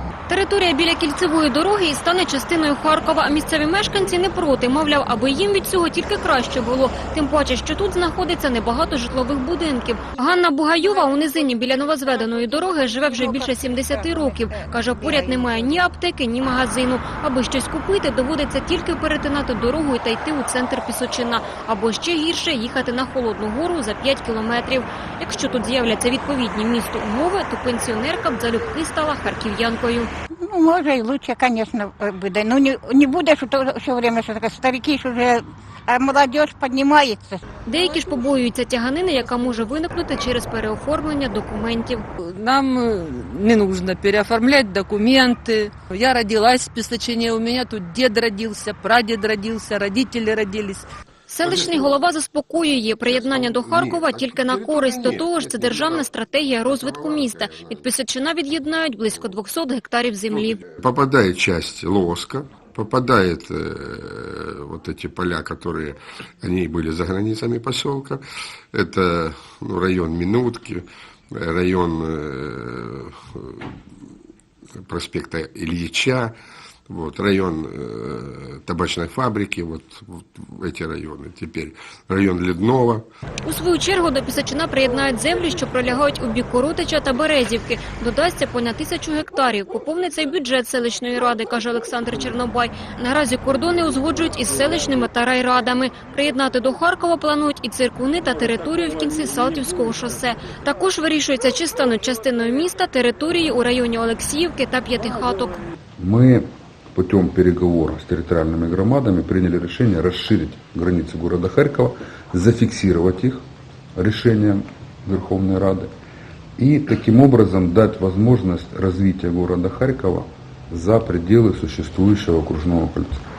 Територія біля кільцевої дороги і стане частиною Харкова. Місцеві мешканці не проти. Мовляв, аби їм від цього тільки краще було. Тим паче, що тут знаходиться небагато житлових будинків. Ганна Бугаюва у низині біля новозведеної дороги живе вже більше 70 років. Каже, поряд немає ні аптеки, ні магазину. Аби щось купити, доводиться тільки перетинати дорогу та йти у центр Пісочина. Або ще гірше їхати на Холодну гору за 5 кілометрів. Якщо тут з'являться відповідні місту умови, то пенсіонерка б залюбки стала харків'янкою. Ну, може, і лучше, звісно, буде. Ну, не, не буде, що то все время, що таке старики, що вже, а молодь піднімається. Деякі ж побоюються тяганини, яка може виникнути через переоформлення документів. Нам э, не нужно переоформлять документы. Я родилась в Песочине, у меня тут дед родился, прадед родился, родители родились. Селищний голова заспокоює приєднання до Харкова тільки на користь. До того ж, це державна стратегія розвитку міста. Від Пісочина від'єднають близько 200 гектарів землі. Попадає частина Лоска, попадає э, поля, які були за границями поселка. Це ну, район Минутки, район е, проспекта Ильича. Вот, район э, табачной фабрики, вот, вот эти райони, тепер район Ліднова. У свою чергу до Пісачина приєднають землі, що пролягають у бік Коротича та Березівки. Додасться понад тисячу гектарів. Поповниться й бюджет селищної ради, каже Олександр Чернобай. Наразі кордони узгоджують із селищними та райрадами. Приєднати до Харкова планують і циркуни та територію в кінці Салтівського шосе. Також вирішується, чи стануть частиною міста території у районі Олексіївки та П'ятихаток. Ми путем переговоров с территориальными громадами приняли решение расширить границы города Харькова, зафиксировать их решением Верховной Рады и таким образом дать возможность развития города Харькова за пределы существующего окружного кольца.